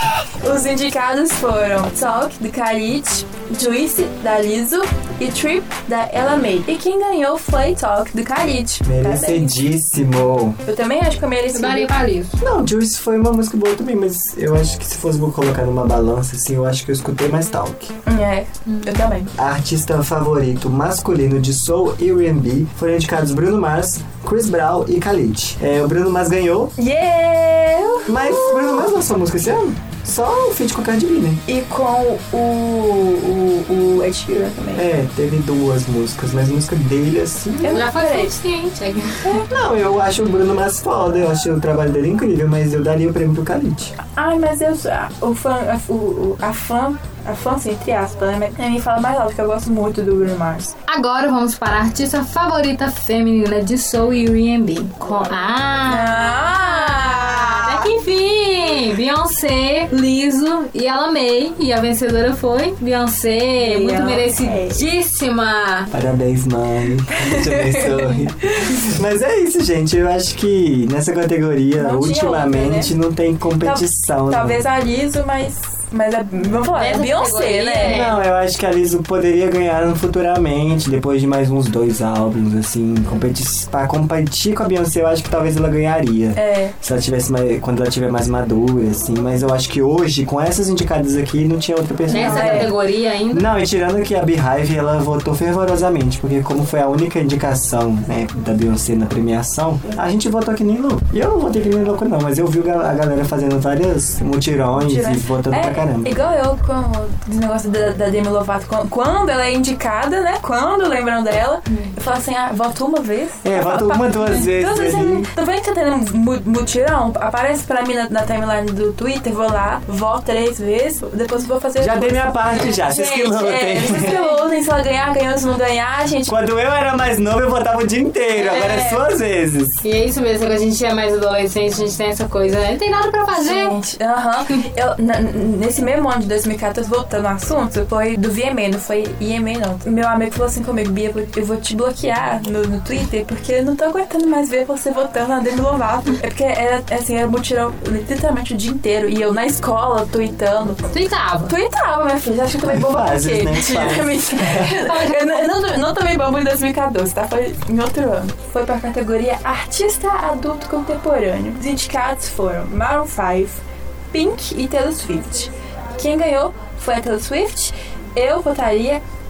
Os indicados foram Talk, do Khalid, Juice, da Lizzo e Trip, da Ella May. E quem ganhou foi Talk, do Khalid. Parabéns. Merecidíssimo. Eu também acho que eu mereci. Eu daria pra isso. Não, Juice foi uma música boa também, mas eu acho que se fosse vou colocar numa balança, assim, eu acho que eu escutei mais Talk. É, eu também. Artista favorito masculino de Soul e R&B foram indicados Bruno Mars, Chris Brown e Khalid. É, o Bruno Mars ganhou, Yeah! mas Bruno Mars lançou música esse ano? Só o feat com o Cardi B, né? E com o, o, o Ed Sheeran também. É, teve duas músicas, mas música dele, assim... Eu Já não foi sei. suficiente. Não, eu acho o Bruno Mars foda, eu acho o trabalho dele incrível, mas eu daria o prêmio pro Khalid. Ai, mas eu sou- a- o fã, a, o, o- a fã, a fã, assim, entre aspas, né? Pra mim fala mais alto, porque eu gosto muito do Bruno Mars. Agora vamos para a artista favorita feminina de Soul e R&B. Com... Ah! Ah! Até que enfim! Beyoncé, Liso e ela May. E a vencedora foi Beyoncé. Muito Beyoncé. merecidíssima! Parabéns, mãe. Deus te abençoe. Mas é isso, gente. Eu acho que nessa categoria, Não tinha né? ultimamente, não tem competição. né? não. Talvez a Liso, mas. Mas a, vamos falar, é Nessa Beyoncé, categoria, né? né? Não, eu acho que a Liso poderia ganhar futuramente, depois de mais uns dois álbuns, assim. Competi pra competir com a Beyoncé, eu acho que talvez ela ganharia. É. Se ela tivesse mais, quando ela tiver mais madura, assim. Mas eu acho que hoje, com essas indicadas aqui, não tinha outra pessoa. Nessa Não, é. categoria ainda. Não, e tirando que a Beehive, ela votou fervorosamente, porque como foi a única indicação, né, da Beyoncé na premiação, a gente votou que nem louco. E eu não votei que nem louco não, mas eu vi o ga- a galera fazendo várias mutirões e Tirando- votando é, pra caramba. Igual eu com o negócio da, da Demi Lovato. Quando- Quando ela é indicada, né? Quando lembram dela, eu falo assim: ah, voto uma vez. Hum. É, votou uma, duas vezes Duas vezes ali. Não vem que tá tendo mu- mutirão? Aparece pra mim na, na timeline do Twitter, vou lá, voto três vezes, depois vou fazer. Já dei minha parte já, vocês que Gente, é, vocês que lutem. lutem, se ela ganhar, ganhou, se não ganhar, gente. Quando eu era mais novo, eu votava o dia inteiro, agora é suas vezes. E é isso mesmo, quando a gente é mais adolescente, a gente tem essa coisa, né? Não tem nada pra fazer. Gente, aham. Eu, na- nesse mesmo ano de 2014, voltando ao assunto, foi do VMA, não foi IMA, não. Meu amigo falou assim comigo, Bia, eu vou te bloquear no, no Twitter, porque eu não tô aguentando mais ver você votando na Demi Lovato. É porque era, assim, era mutirão literalmente o dia inteiro, e eu na escola, tweetando. Tuitava. Tweetava, minha filha, acho que eu tomei bomba por Fases, quê? né? Mentira, mentira. Eu não- Eu não, não tomei bomba em 2014, tá? Foi em outro ano. Foi pra categoria Artista Adulto Contemporâneo. Os indicados foram Maroon 5, Pink e Taylor Swift. Quem ganhou foi a Taylor Swift. Eu votaria